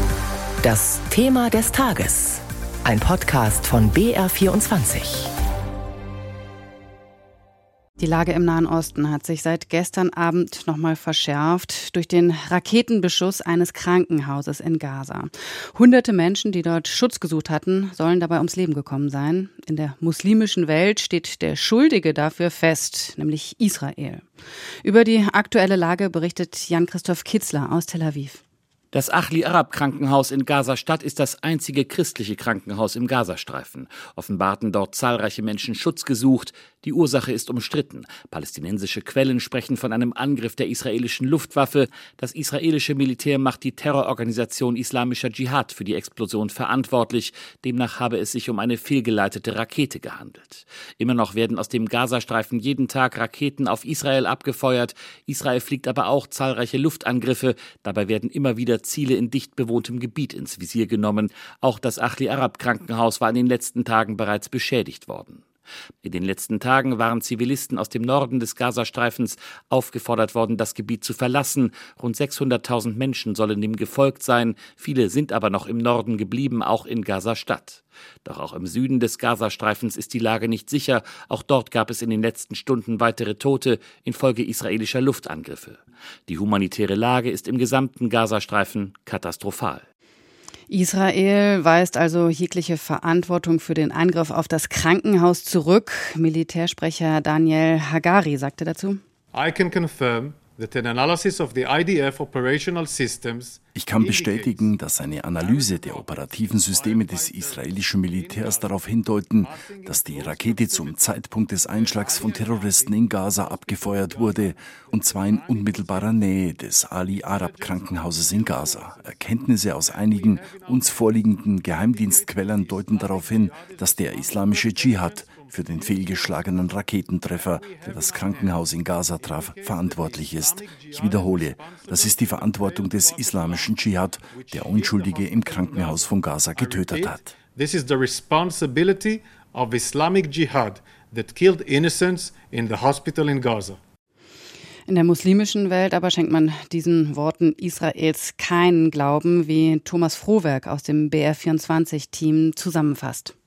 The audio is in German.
Das Thema des Tages. Ein Podcast von BR24. Die Lage im Nahen Osten hat sich seit gestern Abend nochmal verschärft durch den Raketenbeschuss eines Krankenhauses in Gaza. Hunderte Menschen, die dort Schutz gesucht hatten, sollen dabei ums Leben gekommen sein. In der muslimischen Welt steht der Schuldige dafür fest, nämlich Israel. Über die aktuelle Lage berichtet Jan-Christoph Kitzler aus Tel Aviv. Das Achli Arab Krankenhaus in Gaza-Stadt ist das einzige christliche Krankenhaus im Gazastreifen. Offenbar hatten dort zahlreiche Menschen Schutz gesucht. Die Ursache ist umstritten. Palästinensische Quellen sprechen von einem Angriff der israelischen Luftwaffe. Das israelische Militär macht die Terrororganisation Islamischer Dschihad für die Explosion verantwortlich. Demnach habe es sich um eine fehlgeleitete Rakete gehandelt. Immer noch werden aus dem Gazastreifen jeden Tag Raketen auf Israel abgefeuert. Israel fliegt aber auch zahlreiche Luftangriffe. Dabei werden immer wieder Ziele in dicht bewohntem Gebiet ins Visier genommen. Auch das Achli Arab Krankenhaus war in den letzten Tagen bereits beschädigt worden. In den letzten Tagen waren Zivilisten aus dem Norden des Gazastreifens aufgefordert worden, das Gebiet zu verlassen. Rund 600.000 Menschen sollen dem gefolgt sein. Viele sind aber noch im Norden geblieben, auch in Gaza-Stadt. Doch auch im Süden des Gazastreifens ist die Lage nicht sicher. Auch dort gab es in den letzten Stunden weitere Tote infolge israelischer Luftangriffe. Die humanitäre Lage ist im gesamten Gazastreifen katastrophal. Israel weist also jegliche Verantwortung für den Angriff auf das Krankenhaus zurück. Militärsprecher Daniel Hagari sagte dazu. I can confirm ich kann bestätigen, dass eine Analyse der operativen Systeme des israelischen Militärs darauf hindeuten, dass die Rakete zum Zeitpunkt des Einschlags von Terroristen in Gaza abgefeuert wurde, und zwar in unmittelbarer Nähe des Ali Arab Krankenhauses in Gaza. Erkenntnisse aus einigen uns vorliegenden Geheimdienstquellen deuten darauf hin, dass der islamische Dschihad für den fehlgeschlagenen Raketentreffer, der das Krankenhaus in Gaza traf, verantwortlich ist. Ich wiederhole, das ist die Verantwortung des islamischen Dschihad, der Unschuldige im Krankenhaus von Gaza getötet hat. This is the responsibility of Islamic Jihad that killed innocents in the hospital in Gaza. In der muslimischen Welt aber schenkt man diesen Worten Israels keinen Glauben, wie Thomas Frohwerk aus dem BR24-Team zusammenfasst.